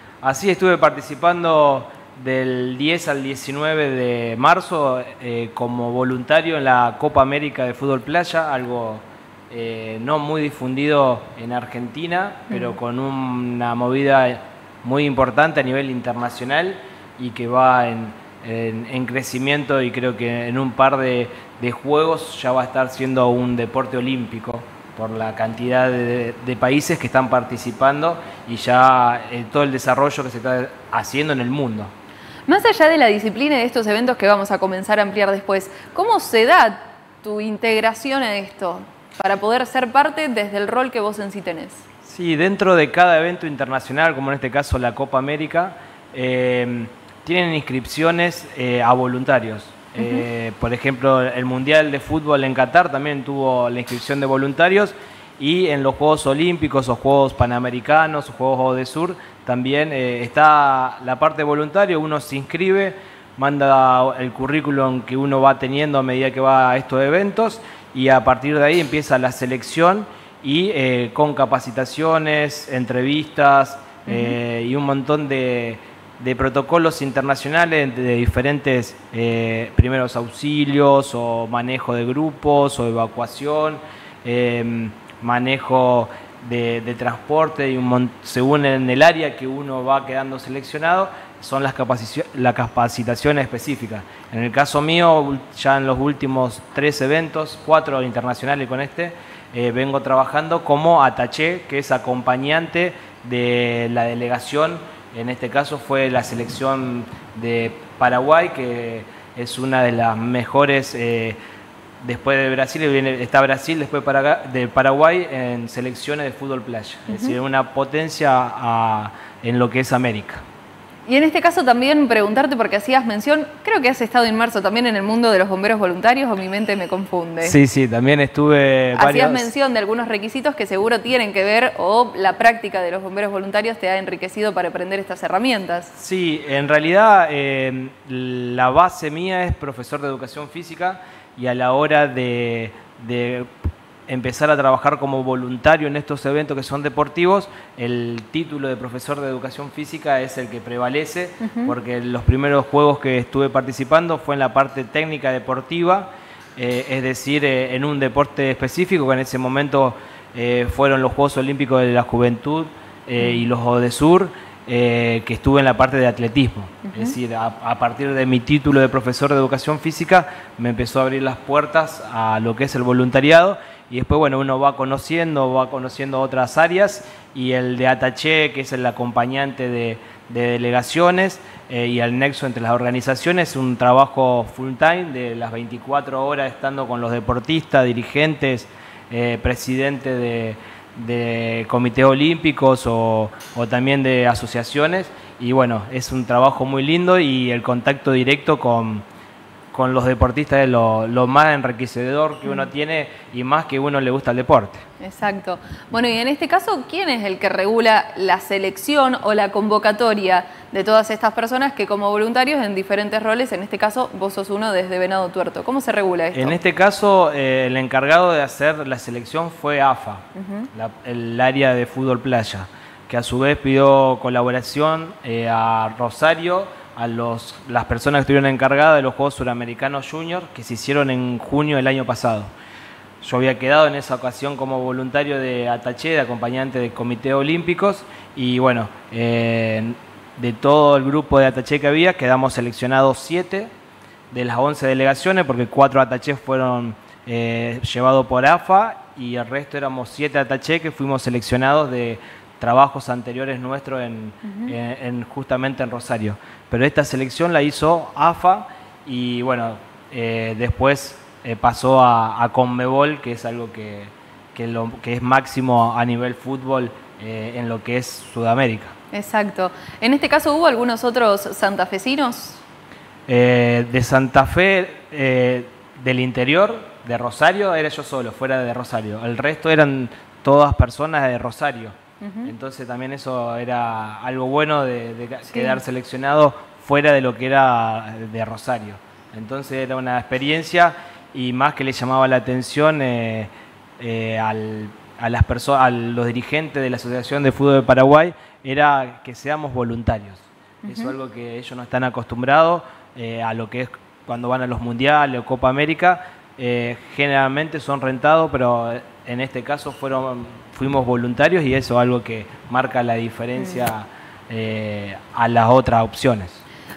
Así estuve participando del 10 al 19 de marzo eh, como voluntario en la Copa América de Fútbol Playa, algo eh, no muy difundido en Argentina, pero con una movida muy importante a nivel internacional y que va en, crecimiento y creo que en un par de, juegos ya va a estar siendo un deporte olímpico por la cantidad de, países que están participando y ya eh, todo el desarrollo que se está haciendo en el mundo. Más allá de la disciplina de estos eventos que vamos a comenzar a ampliar después, ¿cómo se da tu integración a esto para poder ser parte desde el rol que vos en sí tenés? Sí, dentro de cada evento internacional, como en este caso la Copa América, eh, tienen inscripciones eh, a voluntarios. Eh, por ejemplo, el Mundial de Fútbol en Qatar también tuvo la inscripción de voluntarios y en los Juegos Olímpicos o Juegos Panamericanos o Juegos de Sur también eh, está la parte de voluntario, uno se inscribe, manda el currículum que uno va teniendo a medida que va a estos eventos y a partir de ahí empieza la selección y con capacitaciones, entrevistas y un montón de de protocolos internacionales de diferentes eh, primeros auxilios o manejo de grupos o evacuación, em, manejo de, transporte y un según en el área que uno va quedando seleccionado, son las, la capacitaciones específicas. En el caso mío, ya en los últimos tres eventos, cuatro internacionales con este, eh, vengo trabajando como ataché, que es acompañante de la delegación en este caso fue la selección de Paraguay, que es una de las mejores, eh, después de Brasil, está Brasil, después de Paraguay en selecciones de fútbol playa. Es decir, una potencia en lo que es América. Y en este caso también preguntarte, porque hacías mención, creo que has estado inmerso también en el mundo de los bomberos voluntarios o mi mente me confunde. Sí, sí, también estuve... Hacías mención de algunos requisitos que seguro tienen que ver o la práctica de los bomberos voluntarios te ha enriquecido para aprender estas herramientas. Sí, en realidad eh, la base mía es profesor de educación física y a la hora de empezar a trabajar como voluntario en estos eventos que son deportivos, el título de profesor de educación física es el que prevalece, porque los primeros juegos que estuve participando fue en la parte técnica deportiva, eh, es decir, eh, en un deporte específico, que en ese momento eh, fueron los Juegos Olímpicos de la Juventud y los ODESUR, que estuve en la parte de atletismo. Es decir, a, partir de mi título de profesor de educación física, me empezó a abrir las puertas a lo que es el voluntariado y después, bueno, uno va conociendo, va conociendo otras áreas y el de Ataché, que es el acompañante de, delegaciones eh, y el nexo entre las organizaciones, un trabajo full time de las 24 horas estando con los deportistas, dirigentes, eh, presidentes de, comités olímpicos o también de asociaciones. Y bueno, es un trabajo muy lindo y el contacto directo con con los deportistas es lo, más enriquecedor que uno tiene y más que uno le gusta el deporte. Exacto. Bueno, y en este caso, ¿quién es el que regula la selección o la convocatoria de todas estas personas que como voluntarios en diferentes roles, en este caso vos sos uno desde Venado Tuerto? ¿Cómo se regula esto? En este caso, eh, el encargado de hacer la selección fue AFA, el área de fútbol playa, que a su vez pidió colaboración eh, a Rosario, a los, las personas que estuvieron encargadas de los Juegos Suramericanos Junior que se hicieron en junio del año pasado. Yo había quedado en esa ocasión como voluntario de Ataché, de acompañante del Comité Olímpicos, y bueno, eh, de todo el grupo de Ataché que había, quedamos seleccionados siete de las 11 delegaciones, porque cuatro Ataché fueron eh, llevados por AFA y el resto éramos siete Ataché que fuimos seleccionados de trabajos anteriores nuestros en, justamente en Rosario. Pero esta selección la hizo AFA y bueno, después pasó a, a, Conmebol, que es algo que, lo, que es máximo a nivel fútbol en lo que es Sudamérica. Exacto. En este caso, ¿hubo algunos otros santafesinos? Eh, de Santa Fe, eh, del interior, de Rosario, era yo solo, fuera de Rosario. El resto eran todas personas de Rosario. Entonces también eso era algo bueno de, quedar seleccionado fuera de lo que era de Rosario. Entonces era una experiencia y más que le llamaba la atención eh, a, las a los dirigentes de la Asociación de Fútbol de Paraguay era que seamos voluntarios. Eso es algo que ellos no están acostumbrados eh, a lo que es cuando van a los mundiales o Copa América. Eh, generalmente son rentados, pero en este caso fueron, fuimos voluntarios y eso es algo que marca la diferencia eh, a las otras opciones.